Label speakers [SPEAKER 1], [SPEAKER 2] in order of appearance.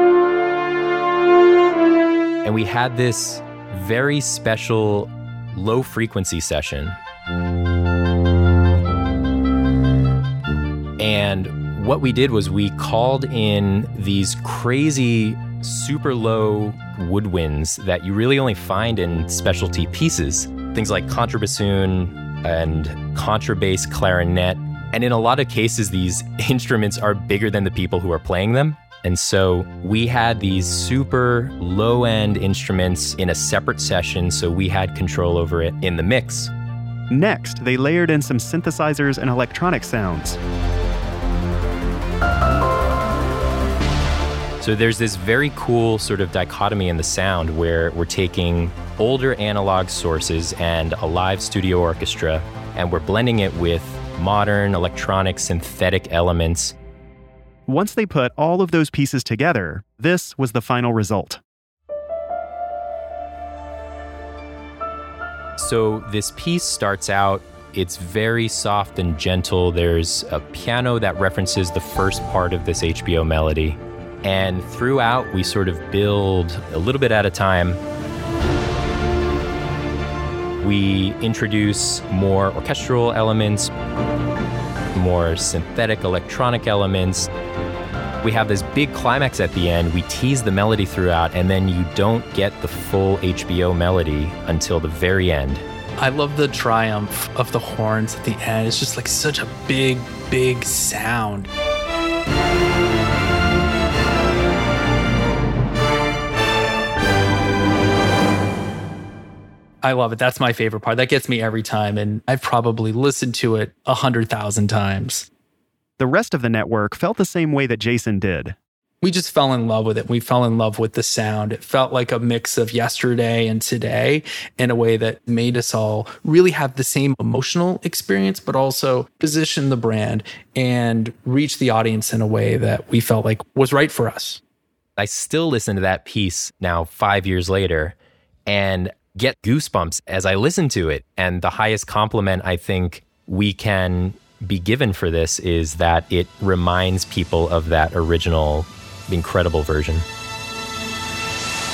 [SPEAKER 1] And we had this very special low frequency session and what we did was we called in these crazy, super low woodwinds that you really only find in specialty pieces. Things like contrabassoon and contrabass clarinet. And in a lot of cases, these instruments are bigger than the people who are playing them. And so we had these super low end instruments in a separate session, so we had control over it in the mix.
[SPEAKER 2] Next, they layered in some synthesizers and electronic sounds.
[SPEAKER 1] So there's this very cool sort of dichotomy in the sound where we're taking older analog sources and a live studio orchestra, and we're blending it with modern electronic synthetic elements.
[SPEAKER 2] Once they put all of those pieces together, this was the final result.
[SPEAKER 1] So this piece starts out, it's very soft and gentle. There's a piano that references the first part of this HBO melody. And throughout, we sort of build a little bit at a time. We introduce more orchestral elements, more synthetic electronic elements, we have this big climax at the end. We tease the melody throughout, and then you don't get the full HBO melody until the very end.
[SPEAKER 3] I love the triumph of the horns at the end. It's just like such a big, big sound. I love it. That's my favorite part. That gets me every time. And I've probably listened to it a hundred thousand times.
[SPEAKER 2] The rest of the network felt the same way that Jason did
[SPEAKER 3] we just fell in love with it. We fell in love with the sound. It felt like a mix of yesterday and today in a way that made us all really have the same emotional experience, but also position the brand and reach the audience in a way that we felt like was right for us.
[SPEAKER 1] I still listen to that piece now, five years later, and get goosebumps as I listen to it. And the highest compliment I think we can be given for this is that it reminds people of that original incredible version.